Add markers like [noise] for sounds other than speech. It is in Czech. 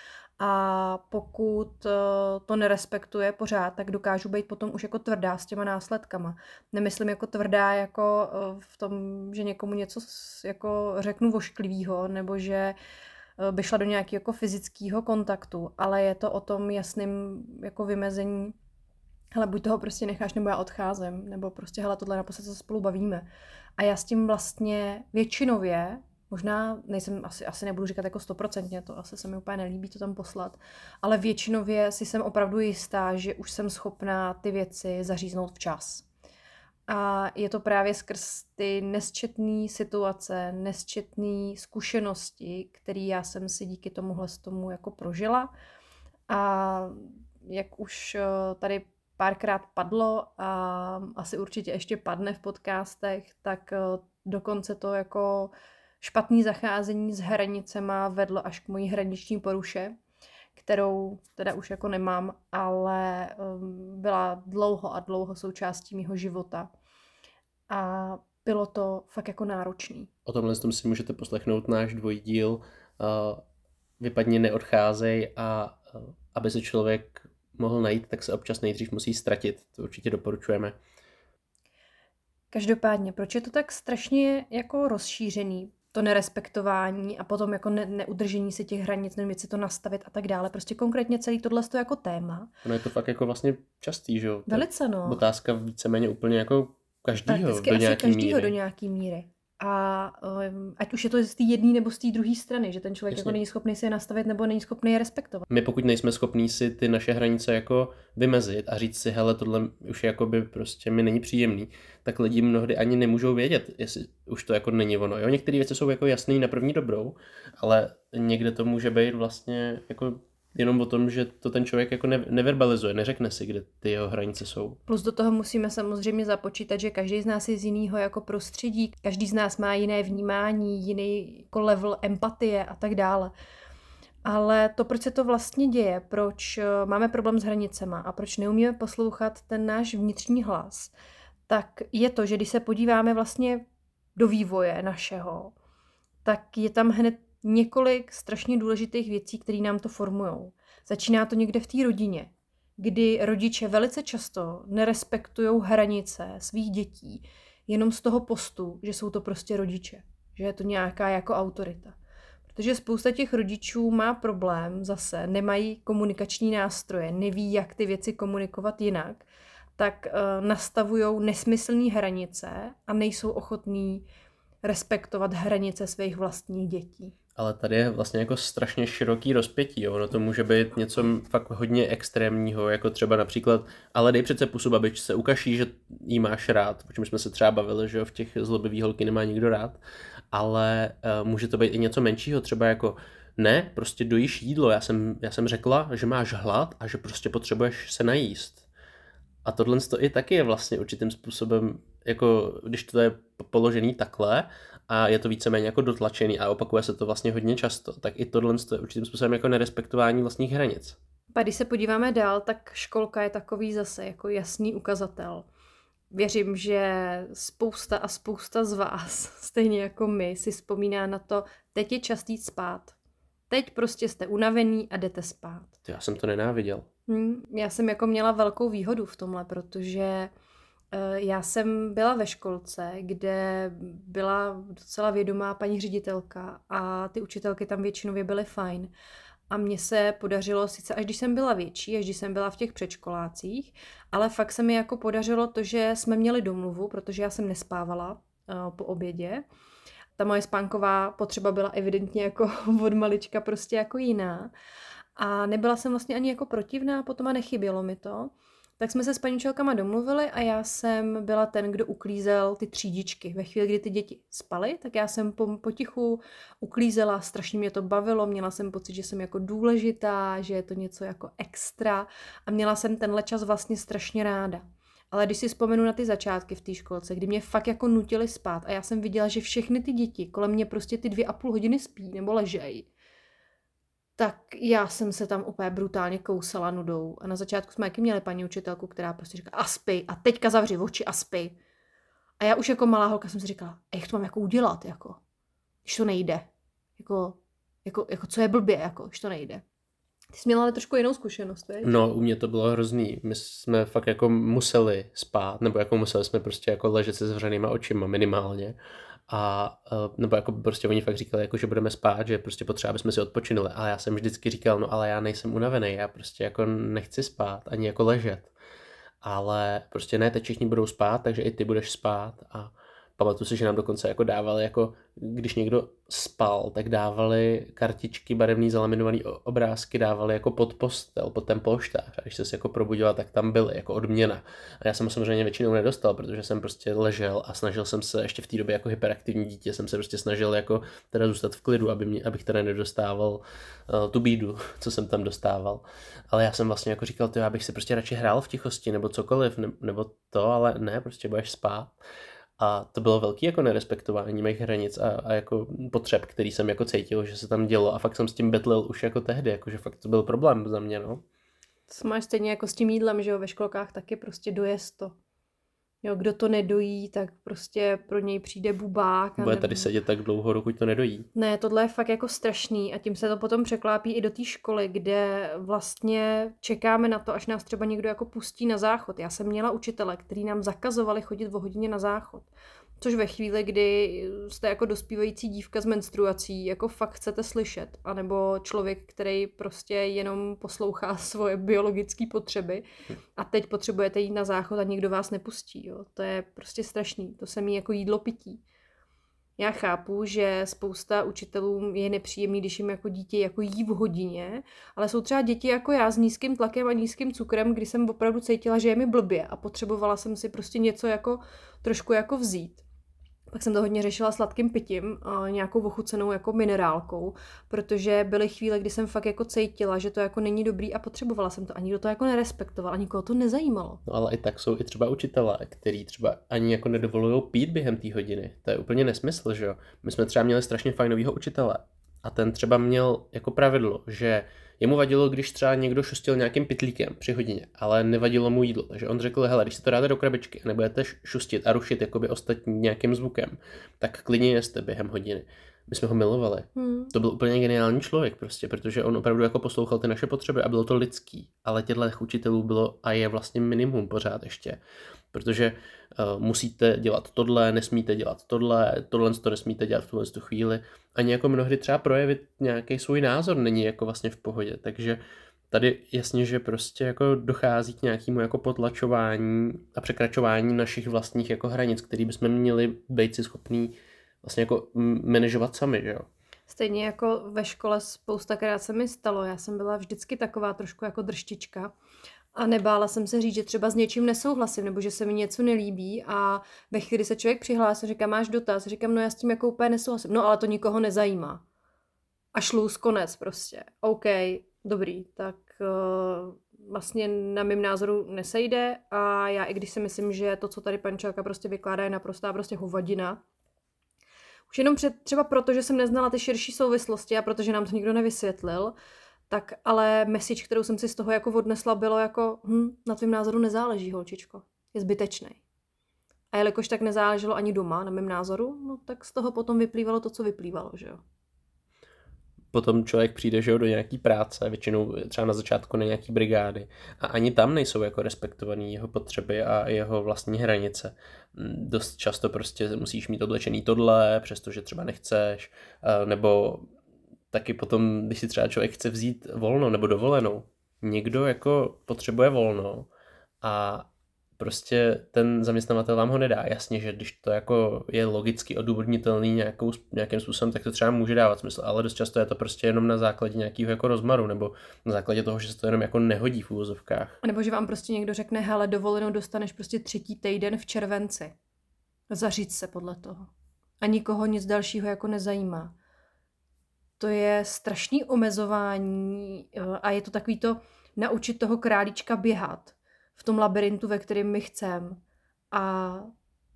A pokud eh, to nerespektuje pořád, tak dokážu být potom už jako tvrdá s těma následkama. Nemyslím jako tvrdá jako eh, v tom, že někomu něco jako řeknu vošklivýho, nebo že eh, by šla do nějakého jako fyzického kontaktu, ale je to o tom jasným jako vymezení hele, buď toho prostě necháš, nebo já odcházím, nebo prostě, hele, tohle naposled se spolu bavíme. A já s tím vlastně většinově, možná nejsem, asi, asi nebudu říkat jako stoprocentně, to asi se mi úplně nelíbí to tam poslat, ale většinově si jsem opravdu jistá, že už jsem schopná ty věci zaříznout včas. A je to právě skrz ty nesčetné situace, nesčetné zkušenosti, které já jsem si díky tomuhle tomu jako prožila. A jak už eh, tady párkrát padlo a asi určitě ještě padne v podcastech, tak eh, dokonce to jako špatný zacházení s hranicema vedlo až k mojí hraniční poruše, kterou teda už jako nemám, ale ehm, byla dlouho a dlouho součástí mého života. A bylo to fakt jako náročný. O tomhle tom si můžete poslechnout náš dvojdíl Vypadně neodcházej a aby se člověk mohl najít, tak se občas nejdřív musí ztratit. To určitě doporučujeme. Každopádně, proč je to tak strašně jako rozšířený, to nerespektování a potom jako ne- neudržení si těch hranic, nevím, si to nastavit a tak dále. Prostě konkrétně celý tohle to jako téma. Ono je to fakt jako vlastně častý, že jo? Velice, no. Otázka víceméně úplně jako každýho Prakticky do nějaký každýho míry. do nějaký míry. A um, ať už je to z té jedné nebo z té druhé strany, že ten člověk Jasně. jako není schopný si je nastavit nebo není schopný je respektovat. My pokud nejsme schopní si ty naše hranice jako vymezit a říct si, hele, tohle už jako by prostě mi není příjemný, tak lidi mnohdy ani nemůžou vědět, jestli už to jako není ono. Jo, některé věci jsou jako jasné na první dobrou, ale někde to může být vlastně jako jenom o tom, že to ten člověk jako ne- neverbalizuje, neřekne si, kde ty jeho hranice jsou. Plus do toho musíme samozřejmě započítat, že každý z nás je z jiného jako prostředí, každý z nás má jiné vnímání, jiný jako level empatie a tak dále. Ale to, proč se to vlastně děje, proč eh, máme problém s hranicema a proč neumíme poslouchat ten náš vnitřní hlas, tak je to, že když se podíváme vlastně do vývoje našeho, tak je tam hned několik strašně důležitých věcí, které nám to formují. Začíná to někde v té rodině, kdy rodiče velice často nerespektují hranice svých dětí jenom z toho postu, že jsou to prostě rodiče, že je to nějaká jako autorita. Protože spousta těch rodičů má problém zase, nemají komunikační nástroje, neví, jak ty věci komunikovat jinak, tak uh, nastavují nesmyslné hranice a nejsou ochotní respektovat hranice svých vlastních dětí. Ale tady je vlastně jako strašně široký rozpětí, jo. ono to může být něco fakt hodně extrémního, jako třeba například, ale dej přece pusu babičce, ukaží, že jí máš rád, o čem jsme se třeba bavili, že jo, v těch zlobivých holky nemá nikdo rád, ale uh, může to být i něco menšího, třeba jako ne, prostě dojíš jídlo, já jsem, já jsem řekla, že máš hlad a že prostě potřebuješ se najíst. A tohle to i taky je vlastně určitým způsobem, jako když to je položený takhle a je to víceméně jako dotlačený a opakuje se to vlastně hodně často, tak i tohle to je určitým způsobem jako nerespektování vlastních hranic. A když se podíváme dál, tak školka je takový zase jako jasný ukazatel. Věřím, že spousta a spousta z vás, [laughs] stejně jako my, si vzpomíná na to, teď je čas jít spát. Teď prostě jste unavený a jdete spát. Já jsem to nenáviděl. Hmm, já jsem jako měla velkou výhodu v tomhle, protože já jsem byla ve školce, kde byla docela vědomá paní ředitelka a ty učitelky tam většinově byly fajn. A mně se podařilo, sice až když jsem byla větší, až když jsem byla v těch předškolácích, ale fakt se mi jako podařilo to, že jsme měli domluvu, protože já jsem nespávala uh, po obědě. Ta moje spánková potřeba byla evidentně jako [laughs] od malička prostě jako jiná. A nebyla jsem vlastně ani jako protivná potom a nechybělo mi to. Tak jsme se s paní učitelkama domluvili a já jsem byla ten, kdo uklízel ty třídičky. Ve chvíli, kdy ty děti spaly, tak já jsem potichu uklízela, strašně mě to bavilo, měla jsem pocit, že jsem jako důležitá, že je to něco jako extra a měla jsem tenhle čas vlastně strašně ráda. Ale když si vzpomenu na ty začátky v té školce, kdy mě fakt jako nutili spát a já jsem viděla, že všechny ty děti kolem mě prostě ty dvě a půl hodiny spí nebo ležejí, tak já jsem se tam úplně brutálně kousala nudou. A na začátku jsme jaký měli paní učitelku, která prostě říká aspy a teďka zavři oči aspy. A já už jako malá holka jsem si říkala, jak to mám jako udělat, jako, když to nejde. Jako, jako, jako co je blbě, jako, když to nejde. Ty jsi měla ale trošku jinou zkušenost, veď? No, u mě to bylo hrozný. My jsme fakt jako museli spát, nebo jako museli jsme prostě jako ležet se zavřenýma očima minimálně. A e, nebo jako prostě oni fakt říkali, jako, že budeme spát, že prostě potřeba, aby jsme si odpočinuli. Ale já jsem vždycky říkal, no ale já nejsem unavený, já prostě jako nechci spát, ani jako ležet. Ale prostě ne, teď všichni budou spát, takže i ty budeš spát. A pamatuju si, že nám dokonce jako dávali, jako když někdo spal, tak dávali kartičky barevný zalaminovaný obrázky, dávali jako pod postel, pod ten polštář. A když se jako probudila, tak tam byly jako odměna. A já jsem samozřejmě většinou nedostal, protože jsem prostě ležel a snažil jsem se ještě v té době jako hyperaktivní dítě, jsem se prostě snažil jako teda zůstat v klidu, aby mě, abych teda nedostával uh, tu bídu, [laughs] co jsem tam dostával. Ale já jsem vlastně jako říkal, ty, abych si prostě radši hrál v tichosti nebo cokoliv, ne, nebo to, ale ne, prostě budeš spát. A to bylo velký jako nerespektování mých hranic a, a jako potřeb, který jsem jako cítil, že se tam dělo a fakt jsem s tím betlil už jako tehdy, jako že fakt to byl problém za mě, no. To máš stejně jako s tím jídlem, že jo, ve školkách taky prostě dojest to. Jo, kdo to nedojí, tak prostě pro něj přijde bubák. Bude nebo... tady sedět tak dlouho, dokud to nedojí. Ne, tohle je fakt jako strašný a tím se to potom překlápí i do té školy, kde vlastně čekáme na to, až nás třeba někdo jako pustí na záchod. Já jsem měla učitele, který nám zakazovali chodit o hodině na záchod. Což ve chvíli, kdy jste jako dospívající dívka s menstruací, jako fakt chcete slyšet, anebo člověk, který prostě jenom poslouchá [laughs] svoje biologické potřeby a teď potřebujete jít na záchod a nikdo vás nepustí. Jo. To je prostě strašný. To se mi jako jídlo pití. Já chápu, že spousta učitelů je nepříjemný, když jim jako dítě jako jí v hodině, ale jsou třeba děti jako já s nízkým tlakem a nízkým cukrem, kdy jsem opravdu cítila, že je mi blbě a potřebovala jsem si prostě něco jako trošku jako vzít. Pak jsem to hodně řešila sladkým pitím, nějakou ochucenou jako minerálkou, protože byly chvíle, kdy jsem fakt jako cítila, že to jako není dobrý a potřebovala jsem to. A nikdo to jako nerespektoval a nikoho to nezajímalo. No ale i tak jsou i třeba učitelé, kteří třeba ani jako nedovolují pít během té hodiny. To je úplně nesmysl, že jo? My jsme třeba měli strašně fajnového učitele a ten třeba měl jako pravidlo, že Jemu vadilo, když třeba někdo šustil nějakým pitlíkem při hodině, ale nevadilo mu jídlo. Takže on řekl, hele, když se to dáte do krabičky a nebudete šustit a rušit jakoby ostatní nějakým zvukem, tak klidně jeste během hodiny. My jsme ho milovali. Hmm. To byl úplně geniální člověk prostě, protože on opravdu jako poslouchal ty naše potřeby a bylo to lidský. Ale těchto učitelů bylo a je vlastně minimum pořád ještě protože uh, musíte dělat tohle, nesmíte dělat tohle, tohle to nesmíte dělat v tuhle tu chvíli. Ani jako mnohdy třeba projevit nějaký svůj názor není jako vlastně v pohodě, takže tady jasně, že prostě jako dochází k nějakému jako potlačování a překračování našich vlastních jako hranic, který bychom měli být si schopní vlastně jako manažovat sami, že jo. Stejně jako ve škole spoustakrát se mi stalo, já jsem byla vždycky taková trošku jako drštička a nebála jsem se říct, že třeba s něčím nesouhlasím, nebo že se mi něco nelíbí a ve chvíli se člověk přihlásí, říká, máš dotaz, říkám, no já s tím jako úplně nesouhlasím. No ale to nikoho nezajímá. A šlu z konec prostě. OK, dobrý, tak uh, vlastně na mém názoru nesejde a já i když si myslím, že to, co tady pančáka prostě vykládá, je naprostá prostě hovadina, už jenom před, třeba proto, že jsem neznala ty širší souvislosti a protože nám to nikdo nevysvětlil, tak ale message, kterou jsem si z toho jako odnesla, bylo jako, hm, na tvém názoru nezáleží, holčičko. Je zbytečný. A jelikož tak nezáleželo ani doma, na mém názoru, no tak z toho potom vyplývalo to, co vyplývalo, že jo. Potom člověk přijde, že jo, do nějaký práce, většinou třeba na začátku na nějaký brigády a ani tam nejsou jako respektovaný jeho potřeby a jeho vlastní hranice. Dost často prostě musíš mít oblečený tohle, přestože třeba nechceš, nebo taky potom, když si třeba člověk chce vzít volno nebo dovolenou, někdo jako potřebuje volno a prostě ten zaměstnavatel vám ho nedá. Jasně, že když to jako je logicky odůvodnitelný nějakou, nějakým způsobem, tak to třeba může dávat smysl, ale dost často je to prostě jenom na základě nějakého jako rozmaru nebo na základě toho, že se to jenom jako nehodí v úvozovkách. Nebo že vám prostě někdo řekne, hele, dovolenou dostaneš prostě třetí týden v červenci. Zaříct se podle toho. A nikoho nic dalšího jako nezajímá to je strašný omezování eh, a je to takový to naučit toho králíčka běhat v tom labirintu, ve kterém my chceme. A